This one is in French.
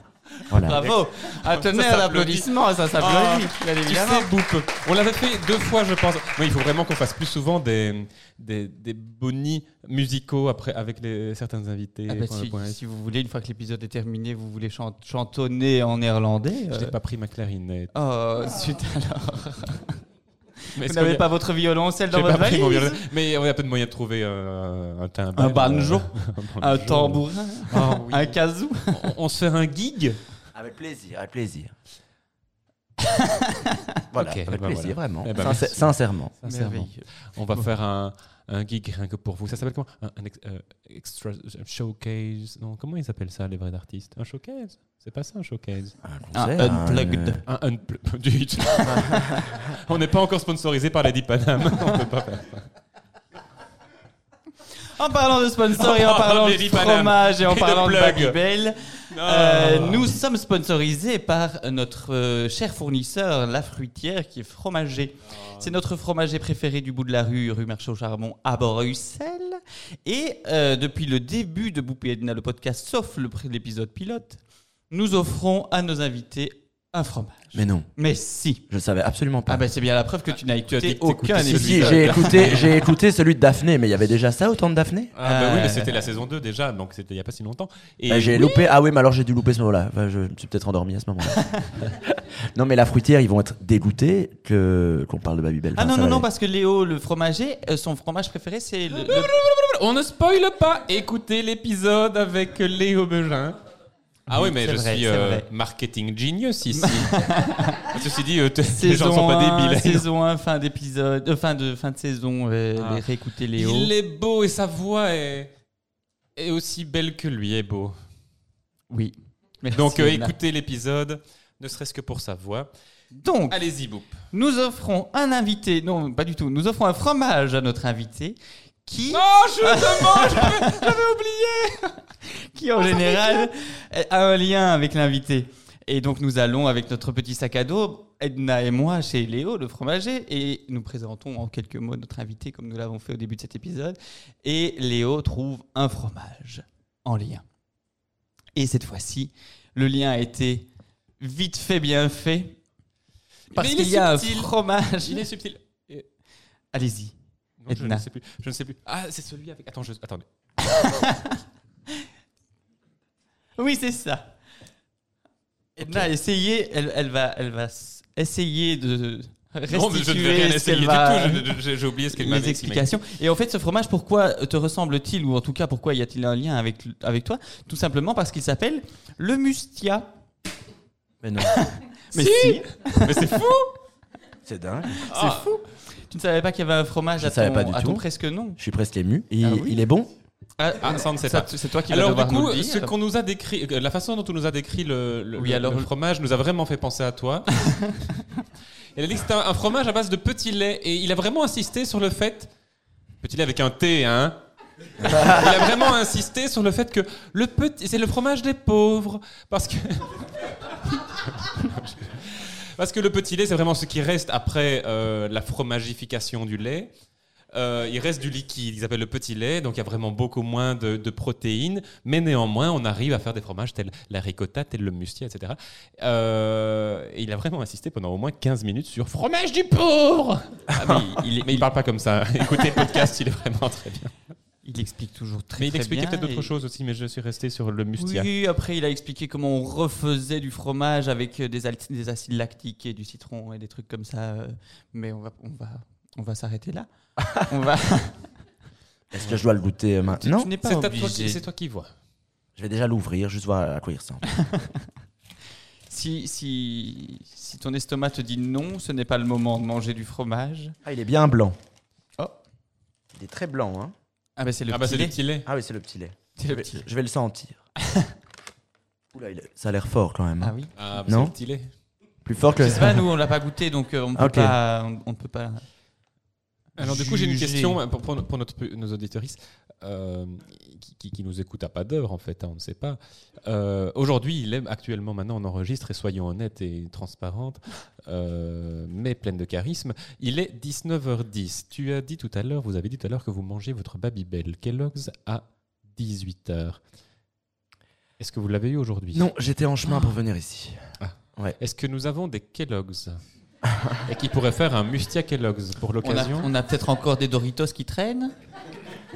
voilà. Bravo À tonnerre d'applaudissements, ça s'applaudit, bien Tu évidemment. sais, Boop, on l'avait fait deux fois, je pense. Moi, il faut vraiment qu'on fasse plus souvent des, des, des bonis musicaux après, avec les, certains invités. Ah bah, Enfin, le si, point est- si vous voulez, une fois que l'épisode est terminé, vous voulez chan- chantonner en néerlandais. Je n'ai euh, pas pris ma clarinette. Oh, zut alors. Mais Vous est-ce n'avez qu'on- pas votre violoncelle dans j'ai pas votre pris valise mon violon. Mais on a peut-être moyen de trouver euh, un timbre. Un banjo, un Un banjo. tambourin Ah oui. Un kazoo On- On se fait un gig Avec plaisir, avec plaisir. voilà, Ok, avec eh ben plaisir, voilà. vraiment. Eh ben Sincè- merci. sincèrement. Sincèrement. On va faire un, un gig rien que pour vous. Ça s'appelle comment un, un ex- euh, extra un showcase Non, comment ils appellent ça les vrais artistes Un showcase C'est pas ça un showcase Un Un concert, un, unplugged. euh, Un unpl- Dites. On n'est pas encore sponsorisé par Lady Panam. On peut pas faire. En parlant de sponsor et en Oh, parlant de Lady Paname. fromage et en Et de parlant de plug. Babybel, euh, nous sommes sponsorisés par notre euh, cher fournisseur, La Fruitière, qui est fromager. C'est notre fromager préféré du bout de la rue, rue Marché au Charbon, à Bruxelles. Et euh, depuis le début de Boupé Edna, le podcast, sauf le pré- l'épisode pilote, nous offrons à nos invités un fromage. Mais non, Mais si je ne savais absolument pas. Ah ben c'est bien la preuve que tu n'as tu as écouté dit aucun écouter si, si, épisode. j'ai écouté, j'ai écouté celui de Daphné, mais il y avait déjà ça autant de Daphné Ah bah oui, Euh, mais c'était la saison 2 déjà, donc c'était il n'y a pas si longtemps. Et Bah, j'ai loupé. Ah oui, mais alors j'ai dû louper ce moment-là. Enfin, je me suis peut-être endormi à ce moment-là. non, mais la fruitière, ils vont être dégoûtés que qu'on parle de Babybel. Ah Enfin, non, ça non, va non, aller. parce que Léo, le fromager, euh, son fromage préféré, c'est le, le- on ne spoile pas, écoutez l'épisode avec Léo Begin. Ah oui, mais C'est je vrai, suis c'est euh, vrai. marketing genius ici. Ceci dit, euh, t- les gens ne saison, sont pas 1, débiles. saison 1, fin d'épisode, euh, fin de fin de saison, euh, Ah. les- réécoutez Léo. Il est beau et sa voix est, est aussi belle que lui est beau. Oui. Merci, Donc euh, Edna. écoutez l'épisode, ne serait-ce que pour sa voix. Donc, Allez-y, Boop. nous offrons un invité, non, pas du tout, nous offrons un fromage à notre invité qui, Oh, je demande, j'avais oublié. qui en général euh, a un lien avec l'invité. Et donc, nous allons avec notre petit sac à dos, Edna et moi, chez Léo, le fromager, et nous présentons en quelques mots notre invité, comme nous l'avons fait au début de cet épisode. Et Léo trouve un fromage en lien. Et cette fois-ci, le lien a été vite fait, bien fait. Parce Mais il est qu'il y a un subtil. fromage. Il est subtil. Allez-y. Non, je Edna. ne sais plus. Je ne sais plus. Ah, c'est celui avec. Attends, je... attendez. Oui, c'est ça. Edna a essayé, elle, elle va, elle va s- essayer de restituer Non, mais je ne vais rien ce essayer qu'elle du va- tout. je- je- J'ai oublié ce qu'elle m'avait les explications. Et en fait, ce fromage, pourquoi te ressemble-t-il, ou en tout cas, pourquoi y a-t-il un lien avec, avec toi Tout simplement parce qu'il s'appelle le mustia. bah- Mais non, Mais Si. si, expliqué. Mais c'est fou c'est dingue. Ah. tu ne savais pas qu'il y avait un fromage Je à savais ton, pas du à ton tout. presque nom. Je suis presque ému. Il, Ah oui il est bon. Ah, ça, on ne sait ça, pas. C'est toi qui Alors vas du devoir nous coup, le dire. ce qu'on nous a décrit, euh, la façon dont on nous a décrit le, le- Oui, le- alors- le fromage nous a vraiment fait penser à toi. Elle a dit que c'était un, un fromage à base de petit lait et il a vraiment insisté sur le fait, petit lait avec un T, hein. il a vraiment insisté sur le fait que le petit, c'est le fromage des pauvres parce que. Parce que le petit lait, c'est vraiment ce qui reste après euh, la fromagification du lait. Euh, il reste du liquide, ils appellent le petit lait, donc il y a vraiment beaucoup moins de, de protéines, mais néanmoins, on arrive à faire des fromages tels la ricotta, tel le mustier, etc. Euh, et il a vraiment insisté pendant au moins 15 minutes sur fromage du pauvre Ah, mais, il, parle pas comme ça. Écoutez le podcast, il est vraiment très bien. Il explique toujours très Mais il très expliquait bien peut-être d'autres et- choses aussi, mais je suis resté sur le mustia. Oui, après il a expliqué comment on refaisait du fromage avec euh, des, al- des acides lactiques et du citron et des trucs comme ça. euh, Mais on va, on va, on va s'arrêter là. on va. Est-ce que je dois le goûter euh, Tu, maintenant tu n'es pas C'est à toi, qui- obligé. c'est toi qui vois. Je vais déjà l'ouvrir, juste voir à quoi il ressemble. Si, si, si ton estomac te dit non, ce n'est pas le moment de manger du fromage. Ah, il est bien blanc. Oh. Il est très blanc, hein. Ah bah c'est le ah bah petit c'est le lait. petit lait. Ah oui, c'est le petit lait. C'est Je le vais, petit lait. je vais le sentir. Oula, il est- ça a l'air fort quand même. hein. Ah oui. Ah, bah, Non. c'est le petit lait. Plus fort que. Je sais pas, nous on l'a pas goûté donc euh, on peut Ok. pas, on, on peut pas. Alors, du coup, j'ai une juger. question euh, pour, pour- pour notre, nos auditeurs qui, qui- qui nous écoutent à pas d'heure, en fait, hein, on ne sait pas. Euh, Aujourd'hui, il est actuellement, maintenant, on enregistre, et soyons honnêtes et transparentes, euh, mais pleine de charisme. Il est 19h10. Tu as dit tout à l'heure, vous avez dit tout à l'heure que vous mangez votre Babybel Kellogg's à 18h. Est-ce que vous l'avez eu aujourd'hui Non, j'étais en chemin pour venir ici. Est-ce que nous avons des Kellogg's Et qui pourrait faire un Mustia Kellogg's pour On a, l'occasion on a peut-être encore des Doritos qui traînent